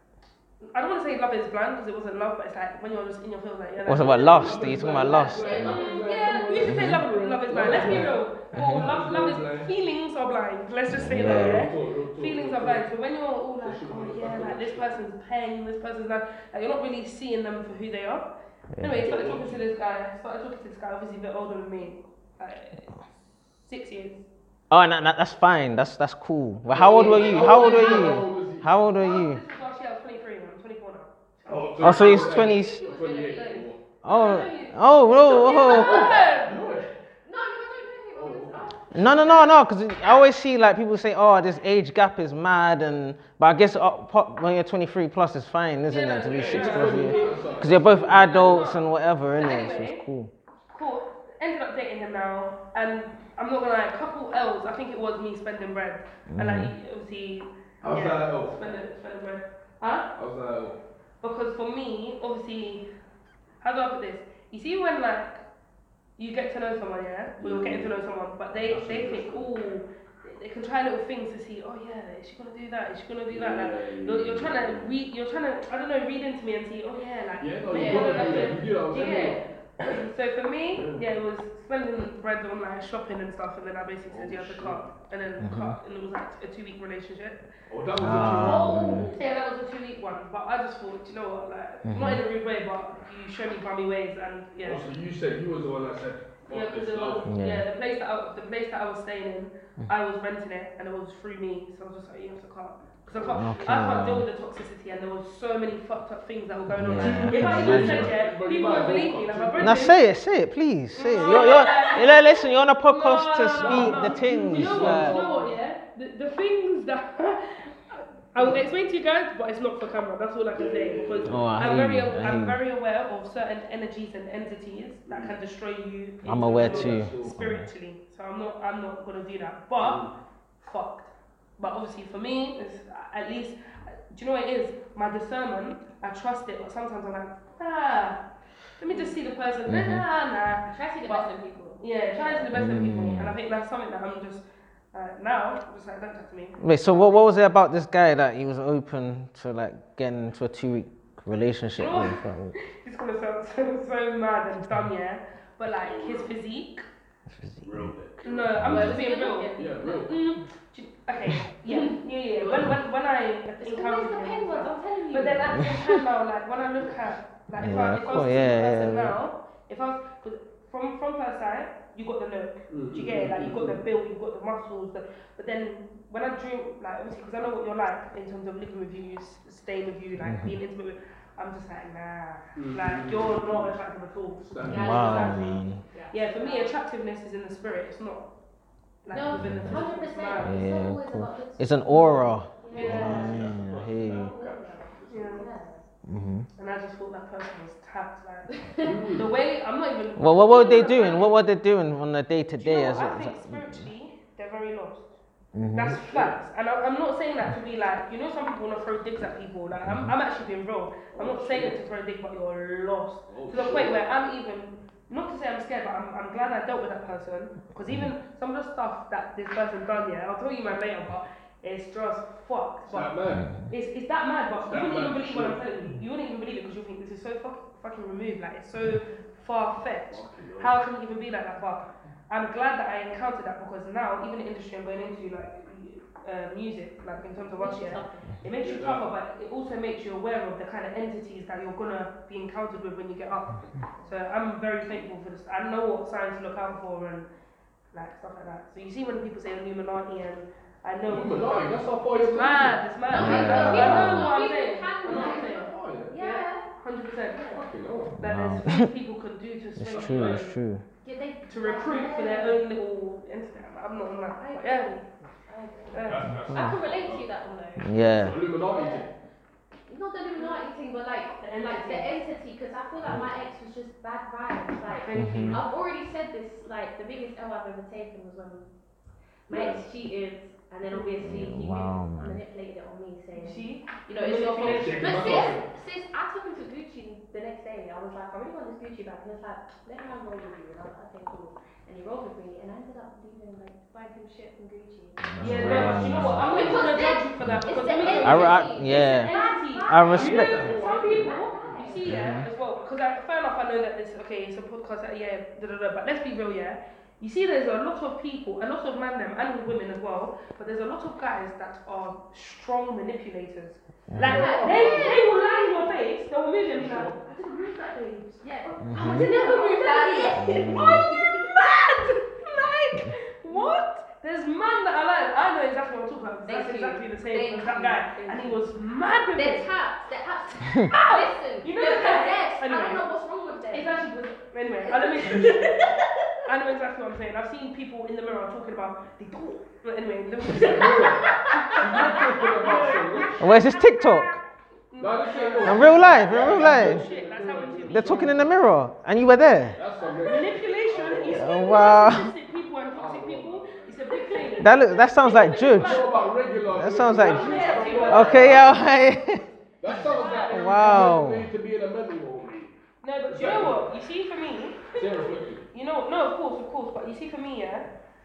I don't want to say love is blind because it wasn't love, but it's like when you're just in your feels, like, you're What's like, about lust? Are you talking about lust? yeah, we should say love, love is blind. Let's be real. Well, love, love is feelings are blind. Let's just say that. Yeah. Feelings are blind. So when you're all like, oh yeah, like this person's pain, this person's not, like, you're not really seeing them for who they are. Anyway, started talking to this guy. Started talking to this guy. Obviously, a bit older than me, like six years. Oh, no, no, that's fine. That's that's cool. But how old were you? How old were you? How old were Oh, you? This is last Oh, so year. I was 23. I'm 24 now. Oh, he's 20s. 28. Oh, oh, whoa, whoa. No, you don't know people. No, no, no, no. Because I always see like people say, "Oh, this age gap is mad," and but I guess uh, po- when you're 23 plus, it's fine, isn't it, to be six plus years? Because you're both adults and whatever, isn't it? So it's cool. Cool. Ended up dating him now, and I'm not gonna lie, a couple L's. I think it was me spending bread, and like obviously, How's yeah, that L? spending spending bread, huh? I was like, oh. Because for me, obviously, how do I put this? You see when like you get to know someone, yeah, we were getting to know someone, but they they think, oh, they can try little things to see. Oh yeah, is she gonna do that? Is she gonna do that? Like, you're, you're trying to read, you're trying to, I don't know, read into me and see. Oh yeah, like Yeah, no, Yeah. you gotta do that. You do that. I was like, yeah. no. so for me, yeah, it was spending bread on like shopping and stuff, and then I basically said yeah to cut, and then cut, and it was like a two-week relationship. Oh, that was a Oh, yeah, that was a two-week one, but I just thought, do you know what, like Mm-hmm. not in a rude way, but you show me bummy ways, and two. yeah. Oh, so you said you was the one that said, Yeah, fuck because this it love. was, yeah. the place that I, the place that I was staying in, Mm-hmm. I was renting it, and it was through me, so I was just like, you have to cut. Because I can't, I can't deal with the toxicity, and there was so many fucked up things that were going on. Yeah, I Like, if I can even imagine. said yeah, But you people would might believe walk me. up Like my Now brother. say it, say it, please. Say it. You're, you're, you know, listen, you're on a podcast to No, no, speak no. the things. You know what? You like- know what? Yeah, the, the things that I will explain to you guys, but it's not for camera. That's all I can say because Oh, I I'm hear very, you, I hear I'm you. very aware of certain energies and entities that can destroy you. I'm aware internally, too. Spiritually, so I'm not, I'm not gonna do that. But fucked. But obviously, for me, it's at least. Do you know what it is? My discernment. I trust it, but sometimes I'm like, ah. Let me just see the person. Mm-hmm. Nah, nah. Try to see the But- best in people. Yeah, try to the best of people, Mm. and I think that's something that I'm just uh, now I'm just like don't talk to me. Wait, so what, what was it about this guy that he was open to like getting into a two-week relationship Oh. with? Like, He's gonna sound so, so mad and dumb, yeah. But like his physique, Real bit. no, I'm just being real. Yeah, real. Mm, do- okay, yeah, yeah, yeah. When when when I It's always the encountered him, penguins, I'm telling you. but then at the same time now, like when I look at like if Yeah, I if I was cool, to see yeah, the person yeah, yeah. now, if I was 'cause from from first sight, you got the look. Do you get it? Like you got the build, you got the muscles, the, but then when I dream, like obviously because I know what you're like in terms of living with you, s- staying with you, Mm-hmm. like being intimate with, I'm just like nah, like you're not attractive at all. Yeah, Wow, exactly. man. Yeah, for me attractiveness is in the spirit. It's not like No, within the physical. 100%. It's not Wow. Yeah, always cool. about looks. It's an aura. Yeah. Mm, I hear you. yeah. Yeah. And I just thought that person was tapped. Like the way I'm not even. Well, what were they doing? What were they doing on a day-to-day? Do you know as what? it- I as think it- spiritually, they're very lost. That's facts, and I, I'm not saying that to be like you know some people want to throw digs at people. Like I'm, I'm actually being real. I'm not saying it to throw a dig, but you're lost to the point where I'm even not to say I'm scared, but I'm, I'm glad I dealt with that person because even some of the stuff that this person done, yeah, I'll tell you man later, but it's just fucked. But That man. it's, it's that mad, but That you wouldn't even mad, believe what I'm telling you. You wouldn't even believe it because you think this is so fuck, fucking removed, like it's so far fetched. How can it even be like that? But I'm glad that I encountered that because now, even the industry I'm going into, like uh, music, like in terms of us, yeah, it makes you tougher, but it also makes you aware of the kind of entities that you're gonna be encountered with when you get up. So I'm very thankful for this. I know what signs to look out for and like stuff like that. So you see when people say Illuminati and I know Illuminati, that's how far it's you've mad, it's mad. Yeah. I know what I'm Yeah. saying. Yeah. I know what I'm saying. Oh, yeah. Yeah. Hundred percent. Fucking hell. Wow. That there's things people can do to swing It's true. It's true. Yeah, they- to recruit for their own little Instagram. I'm not on that. But yeah. yeah. Hmm. I can relate to you that one though. Yeah. Illuminati thing. Not the Illuminati thing, but like, The like the entity, because I feel like my ex was just bad vibes. Like, Hmm. Mm-hmm. I've already said this, like, the biggest L I've ever taken was when my ex cheated, and then obviously he Wow, man. manipulated it on me, saying, She you know, it's your fault. Manipulation. But sis, sis, I took him to Gucci the next day. I was like, I really want this Gucci bag. He was like, let me roll with you. And I was like, okay, cool. And he rolled with me, and I ended up leaving, like, buying him shit from Gucci. Yeah, no, but you know what? I'm not gonna judge you for that because let me tell you- I, re- I yeah. Empty. I respect You know, some people, you see, yeah, as well. Because I, fair enough, I know that this okay, it's a podcast. That, yeah, da, da, da, but let's be real, yeah. You see, there's a lot of people, a lot of man them and women as well, but there's a lot of guys that are strong manipulators. Like they, they will lie in your face. They will move you and be like, I didn't move that babe. Yeah. Mm-hmm. I would never move that. Are you mad? Like, what? There's man that I like. I know know exactly what I'm talking about. That's Thank you. exactly the same Thank as that you. guy, Thank and he you. was mad with it. They're tapped. They're tapped. Listen. You You know know the- they're possessed. I Anyway. don't know what's wrong with them. It's actually good. Anyway, uh, I don't know. I know exactly what I'm saying. I've seen people in the mirror talking about they don't. But anyway, let me just say. Mm-hmm. Where's this TikTok? No, this ain't In no. real life, in real life. Shit, that's how it should be. They're talking in the mirror, and you were there. That's something. Manipulation is Oh, wow. narcissistic people and toxic people. It's a big thing. That look, that sounds like Judge. What about regular? That sounds like. Yeah, people- Okay, yeah. That sounds like every Wow. woman needs to be in a mental home. No, but you know what? You see, for me, Seriously. you know, no, of course, of course, but you see, for me, yeah,